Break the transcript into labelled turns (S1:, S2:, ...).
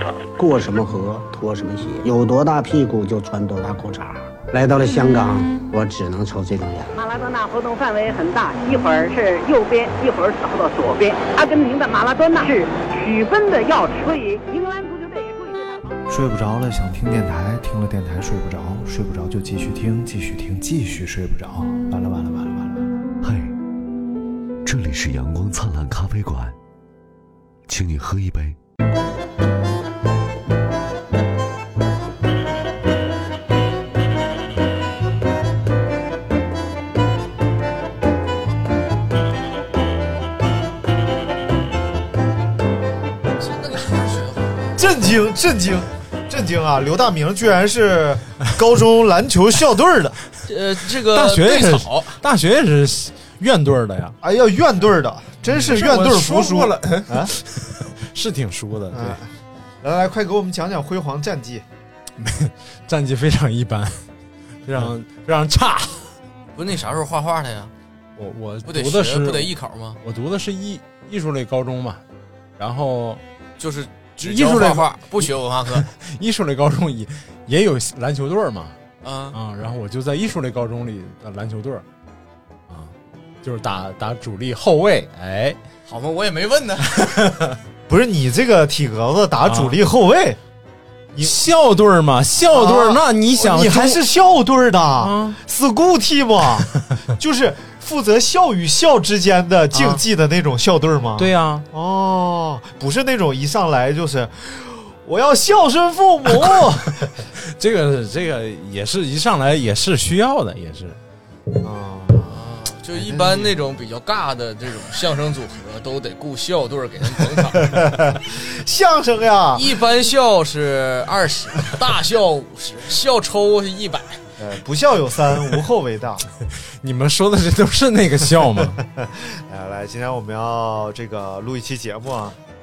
S1: 过什么河脱什么鞋，有多大屁股就穿多大裤衩。来到了香港，我只能抽这种烟。
S2: 马拉多纳活动范围很大，一会儿是右边，一会儿倒到左边。阿根廷的马拉多纳是取分的钥匙，所以英格兰足球队也注意对他。
S3: 睡不着了，想听电台，听了电台睡不着，睡不着就继续听，继续听，继续睡不着，完了完了完了完了，
S4: 嗨，这里是阳光灿烂咖啡馆，请你喝一杯。
S5: 震惊，震惊，震惊啊！刘大明居然是高中篮球校队儿的，
S6: 呃，这个
S7: 大学也
S6: 对
S7: 是
S6: 草，
S7: 大学也是院队儿的呀，
S5: 哎呀，院队儿的，真是院队儿服
S7: 是我说
S5: 输
S7: 过了
S5: 啊！
S7: 是挺输的，
S5: 啊
S7: 对，
S5: 来来，快给我们讲讲辉煌战绩。
S7: 战绩非常一般，非常非常差。
S6: 不是那啥时候画画的呀？
S7: 我我
S6: 不得
S7: 读的
S6: 学，不得
S7: 是
S6: 艺考吗？
S7: 我读的是艺艺术类高中嘛，然后
S6: 就是只
S7: 艺
S6: 教
S7: 术类
S6: 画画，不学文化课
S7: 艺术类高中也也有篮球队儿嘛，
S6: 啊。
S7: 啊，然后我就在艺术类高中里的篮球队儿，啊，就是打打主力后卫，哎，
S6: 好吗？我也没 问呢。
S5: 不是你这个体格子打主力 后卫，你
S7: 校队儿嘛，校队儿，
S5: 啊
S7: 那你想
S5: 你还
S7: 中
S5: 是校队儿的、
S7: 啊
S5: s c h o o l team，就是负责校与校之间的竞技的那种校队儿吗？
S7: 对呀、
S5: 哦，不是那种一上来就是我要孝顺父母，
S7: 这个这个也是一上来也是需要的，也是
S5: 啊
S6: 就一般那种比较尬的这种相声组合，都得雇校队儿给他们捧场。
S5: 相声呀，
S6: 一般校是二十，大校五十，校抽是一百。
S5: 呃不孝有三，无后为大。
S7: 你们说的这都是那个笑吗？
S5: 来哎来，今天我们要这个录一期节目啊，